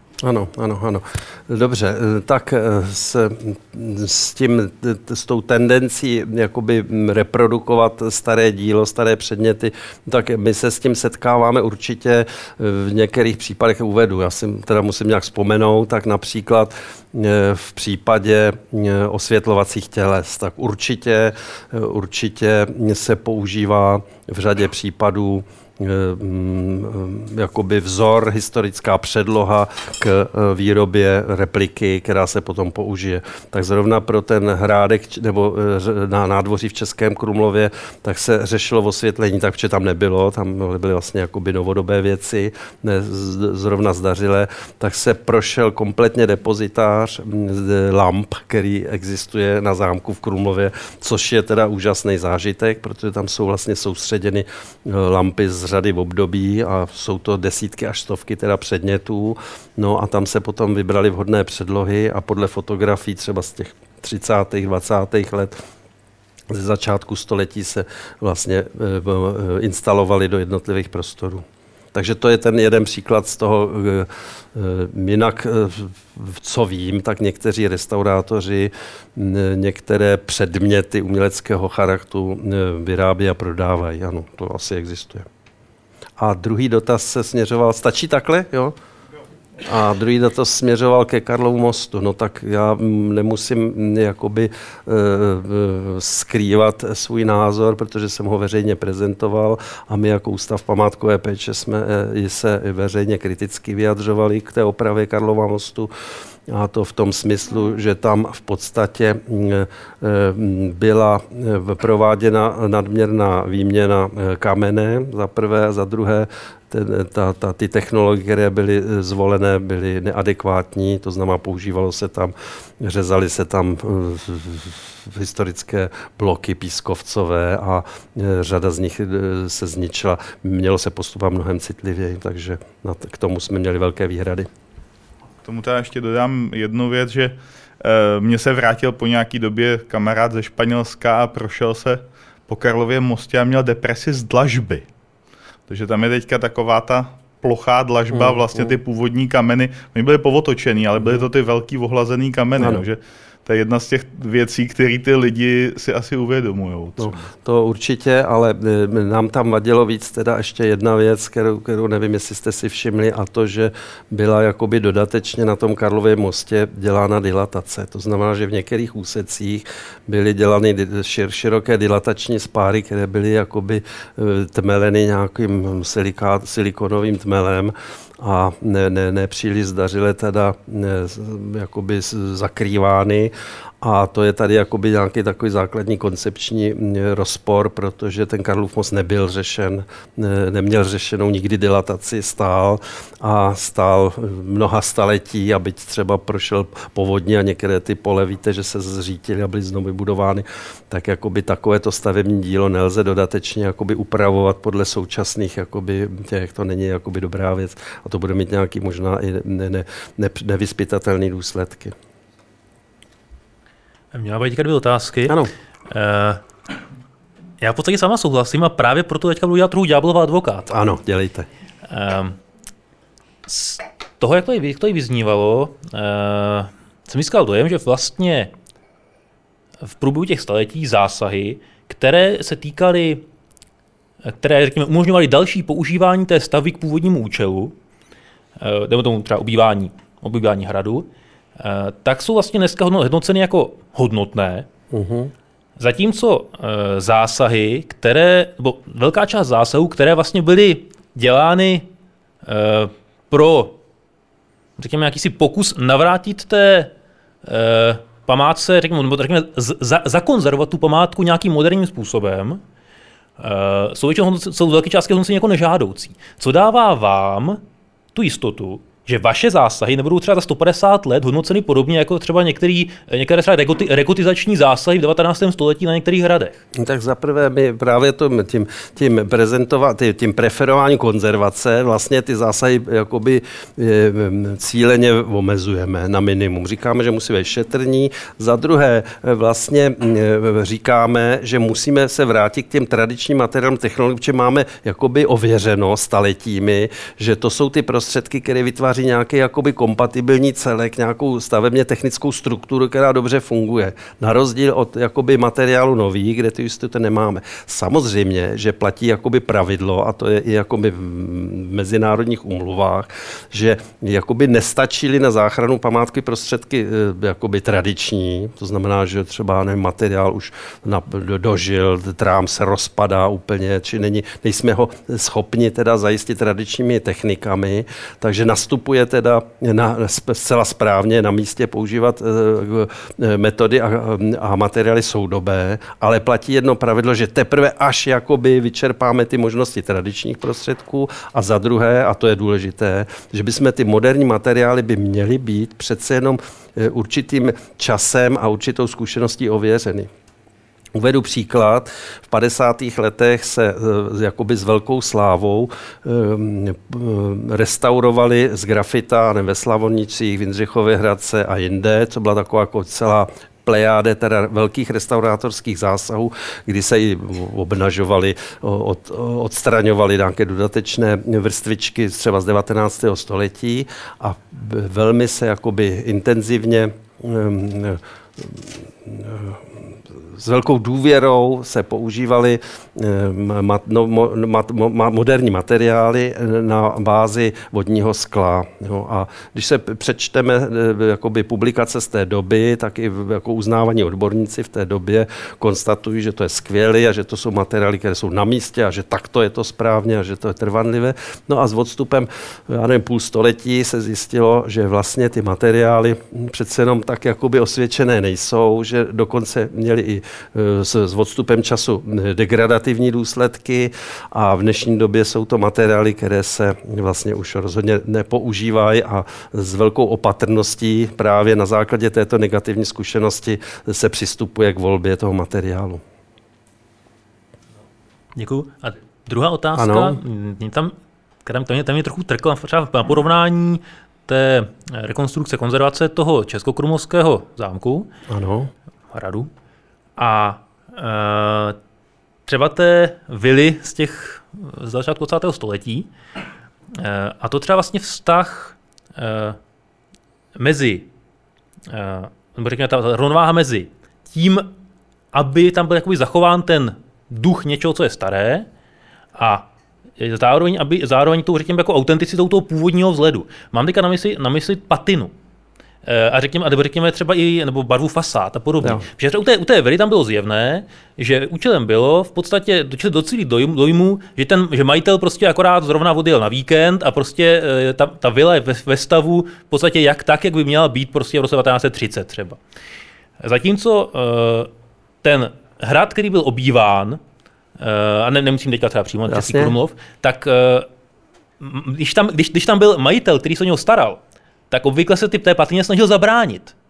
Ano, ano, ano. Dobře, eh, tak eh, s, s tím, s tou tendencí jakoby reprodukovat staré dílo, staré předměty, tak my se s tím setkáváme určitě eh, v některých případech uvedu. Já si teda musím nějak vzpomenout, tak například v případě osvětlovacích těles, tak určitě, určitě se používá v řadě případů mm, jakoby vzor, historická předloha k eh, výrobě repliky, která se potom použije. Tak zrovna pro ten hrádek nebo eh, na nádvoří v Českém Krumlově, tak se řešilo osvětlení, tak vše tam nebylo, tam byly vlastně jakoby novodobé věci, ne, zrovna zdařilé, tak se prošel kompletně depozitář mm, lamp, který existuje na zámku v Krumlově, což je teda úžasný zážitek, protože tam jsou vlastně soustředěny lampy z řady v období a jsou to desítky až stovky teda předmětů. No a tam se potom vybrali vhodné předlohy a podle fotografií třeba z těch 30. 20. let ze začátku století se vlastně eh, eh, instalovali do jednotlivých prostorů. Takže to je ten jeden příklad z toho. Eh, jinak, co vím, tak někteří restaurátoři některé předměty uměleckého charakteru vyrábí a prodávají. Ano, to asi existuje. A druhý dotaz se směřoval, stačí takhle, jo? A druhý dotaz směřoval ke Karlovu mostu. No tak já nemusím jakoby uh, skrývat svůj názor, protože jsem ho veřejně prezentoval a my jako Ústav památkové péče jsme uh, se veřejně kriticky vyjadřovali k té opravě Karlova mostu. A to v tom smyslu, že tam v podstatě mm, eh, byla eh, prováděna nadměrná výměna kamene za prvé za druhé ten, ta, ta, ty technologie, které byly zvolené, byly neadekvátní, to znamená, používalo se tam, řezali se tam historické bloky pískovcové a řada z nich se zničila. Mělo se postupovat mnohem citlivěji, takže k tomu jsme měli velké výhrady tomu teda ještě dodám jednu věc, že mně se vrátil po nějaký době kamarád ze Španělska a prošel se po Karlově mostě a měl depresi z dlažby. Takže tam je teďka taková ta plochá dlažba, mm, vlastně ty mm. původní kameny, oni byly povotočený, ale byly to ty velký ohlazený kameny, no, že to je jedna z těch věcí, které ty lidi si asi uvědomují. No, to určitě, ale e, nám tam vadilo víc teda ještě jedna věc, kterou, kterou nevím, jestli jste si všimli, a to, že byla jakoby dodatečně na tom Karlově mostě dělána dilatace. To znamená, že v některých úsecích byly dělány šir, široké dilatační spáry, které byly jakoby e, tmeleny nějakým silikát, silikonovým tmelem a ne, ne, nepříliš zdařile teda ne, jakoby zakrývány a to je tady jakoby nějaký takový základní koncepční rozpor, protože ten Karlův most nebyl řešen, ne, neměl řešenou nikdy dilataci, stál a stál mnoha staletí a byť třeba prošel povodně a některé ty pole, víte, že se zřítily a byly znovu vybudovány, tak jakoby takovéto stavební dílo nelze dodatečně jakoby upravovat podle současných jakoby těch, to není jakoby dobrá věc a to bude mít nějaký možná i ne, ne, ne, nevyspytatelný důsledky. Měla být dvě otázky. Ano. Uh, Já v podstatě sama souhlasím a právě proto teďka budu dělat trochu ďáblova advokát. Ano, dělejte. Um, z toho, jak to, jak to vyznívalo, uh, jsem získal dojem, že vlastně v průběhu těch staletí zásahy, které se týkaly, které řekněme, umožňovaly další používání té stavby k původnímu účelu, uh, nebo tomu třeba obývání, obývání hradu, uh, tak jsou vlastně dneska hodnoceny jako hodnotné, uh-huh. Zatímco uh, zásahy, které, nebo velká část zásahů, které vlastně byly dělány uh, pro, řekněme, jakýsi pokus navrátit té památce, řekněme, nebo řekněme, za, zakonzervovat tu památku nějakým moderním způsobem, jsou, většinou, jsou velké částky hodnocení jako nežádoucí. Co dává vám tu jistotu, že vaše zásahy nebudou třeba za 150 let hodnoceny podobně jako třeba některý, některé třeba rekotizační zásahy v 19. století na některých hradech? Tak zaprvé my právě tím, tím, tím, prezentovat, tím preferování konzervace vlastně ty zásahy jakoby cíleně omezujeme na minimum. Říkáme, že musíme být šetrní. Za druhé vlastně říkáme, že musíme se vrátit k těm tradičním materiálům technologiím, protože máme jakoby ověřeno staletími, že to jsou ty prostředky, které vytváří vytváří nějaký jakoby kompatibilní celek, nějakou stavebně technickou strukturu, která dobře funguje. Na rozdíl od jakoby materiálu nový, kde ty jistoty nemáme. Samozřejmě, že platí jakoby pravidlo, a to je i jakoby v mezinárodních umluvách, že jakoby nestačily na záchranu památky prostředky eh, jakoby tradiční, to znamená, že třeba nevím, materiál už na, dožil, trám se rozpadá úplně, či není, nejsme ho schopni teda zajistit tradičními technikami, takže nastup postupuje teda na, zcela správně na místě používat eh, eh, metody a, a materiály soudobé, ale platí jedno pravidlo, že teprve až jakoby vyčerpáme ty možnosti tradičních prostředků a za druhé, a to je důležité, že bychom ty moderní materiály by měly být přece jenom eh, určitým časem a určitou zkušeností ověřeny. Uvedu příklad. V 50. letech se eh, jakoby s velkou slávou eh, restaurovali z grafita ve Slavonicích, v Jindřichově Hradce a jinde, co byla taková jako celá plejáde teda velkých restaurátorských zásahů, kdy se i obnažovali, od, odstraňovali nějaké dodatečné vrstvičky třeba z 19. století a velmi se jakoby intenzivně um, s velkou důvěrou se používaly eh, mat, no, mat, moderní materiály eh, na bázi vodního skla. Jo. A když se přečteme eh, jakoby publikace z té doby, tak i jako uznávaní odborníci v té době konstatují, že to je skvělé a že to jsou materiály, které jsou na místě a že takto je to správně a že to je trvanlivé. No a s odstupem, já nevím, půl století se zjistilo, že vlastně ty materiály přece jenom tak jakoby osvědčené nejsou, že dokonce měli i s, s odstupem času degradativní důsledky a v dnešní době jsou to materiály, které se vlastně už rozhodně nepoužívají a s velkou opatrností právě na základě této negativní zkušenosti se přistupuje k volbě toho materiálu. Děkuji. A druhá otázka, ano. tam, tam, tam, mě, tam mě trochu trkla třeba na porovnání té rekonstrukce konzervace toho českokrumovského zámku, ano. hradu, a e, třeba té vily z těch z začátku 20. století, e, a to třeba vlastně vztah e, mezi, e, nebo řekněme ta rovnováha mezi tím, aby tam byl jakoby zachován ten duch něčeho, co je staré, a zároveň, aby, zároveň tou, řekněme, jako autenticitou toho původního vzhledu. Mám teďka na mysli, na mysli patinu. Eh, a řekněme, nebo řekněme třeba i nebo barvu fasád a podobně. Jo. Protože u té, u té vily tam bylo zjevné, že účelem bylo v podstatě docílit dojmu, dojmu, že, ten, že majitel prostě akorát zrovna odjel na víkend a prostě eh, ta, ta vila je ve, ve stavu v podstatě jak tak, jak by měla být prostě v roce 1930 třeba. Zatímco eh, ten hrad, který byl obýván, a ne, nemusím teďka třeba přímo na Krumlov, tak když tam, když, když tam byl majitel, který se o něho staral, tak obvykle se typ té patině snažil zabránit.